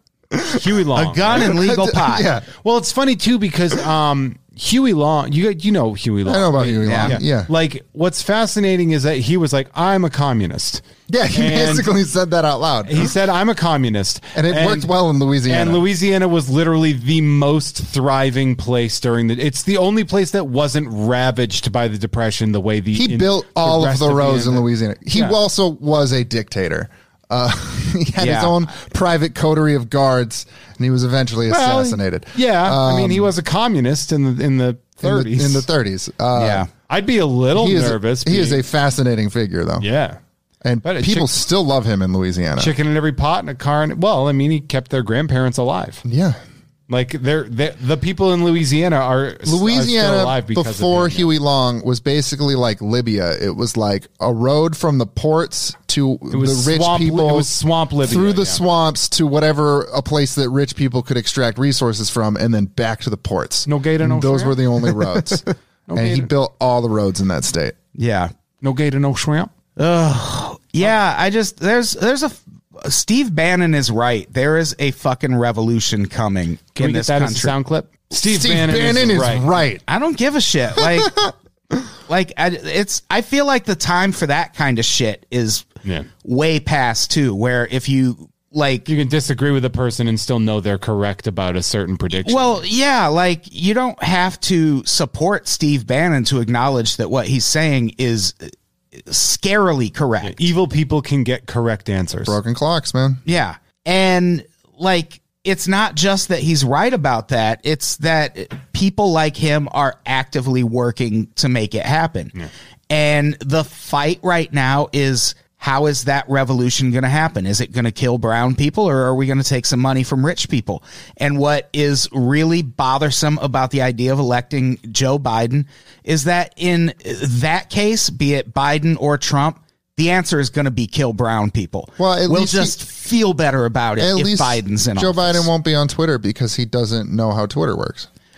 Huey Long. a gun and legal pot. yeah, Well, it's funny too because um, Huey Long, you you know Huey Long. I know about Huey Yeah. Long. Yeah, Like what's fascinating is that he was like, I'm a communist. yeah. He And- basically said that out loud. He said, I'm a communist. And it worked well in Louisiana. And Louisiana was literally the most thriving place during the. It's the only place that wasn't ravaged by the Depression the way the. He in- built all of rest the roads in end- Louisiana. He Yeah. also was a dictator. Uh, he had his Yeah. own private coterie of guards, and he was eventually Well, assassinated. Um, Yeah. I mean, he was a communist in the, in the in 30s. the, in the 30s. Uh, Yeah. I'd be a little he is nervous. he is being- a fascinating figure, though. Yeah. and But a people chick- still love him in Louisiana. Chicken in every pot and a car. And, well, I mean, he kept their grandparents alive. yeah, Like they're, they the people in Louisiana are are still Louisiana alive because of before him, yeah. Huey Long was basically like Libya. It was like a road from the ports to was the rich swamp- people. it was swamp Libya, through the yeah. swamps to whatever a place that rich people could extract resources from, and then back to the ports. No gate and no Those shrimp. were the only roads, and he gate. built all the roads in that state. Yeah. no gator, no shrimp. Yeah, I just there's there's a Steve Bannon is right. There is a fucking revolution coming Can in we get this that as a country. sound clip? Steve, I don't give a shit. Like like I, it's I feel like the time for that kind of shit is Yeah. way past too where if you like You can disagree with a person and still know they're correct about a certain prediction. well, yeah, like you don't have to support Steve Bannon to acknowledge that what he's saying is uh, scarily correct. evil people can get correct answers. Broken clocks, man. Yeah. And like, it's not just that he's right about that, it's that people like him are actively working to make it happen. And the fight right now is how is that revolution going to happen? Is it going to kill brown people or are we going to take some money from rich people? And what is really bothersome about the idea of electing Joe Biden is that in that case, be it Biden or Trump, the answer is going to be kill brown people. Well, at we'll least he- just feel better about it At if least Biden's in Joe office. Biden won't be on Twitter because he doesn't know how Twitter works.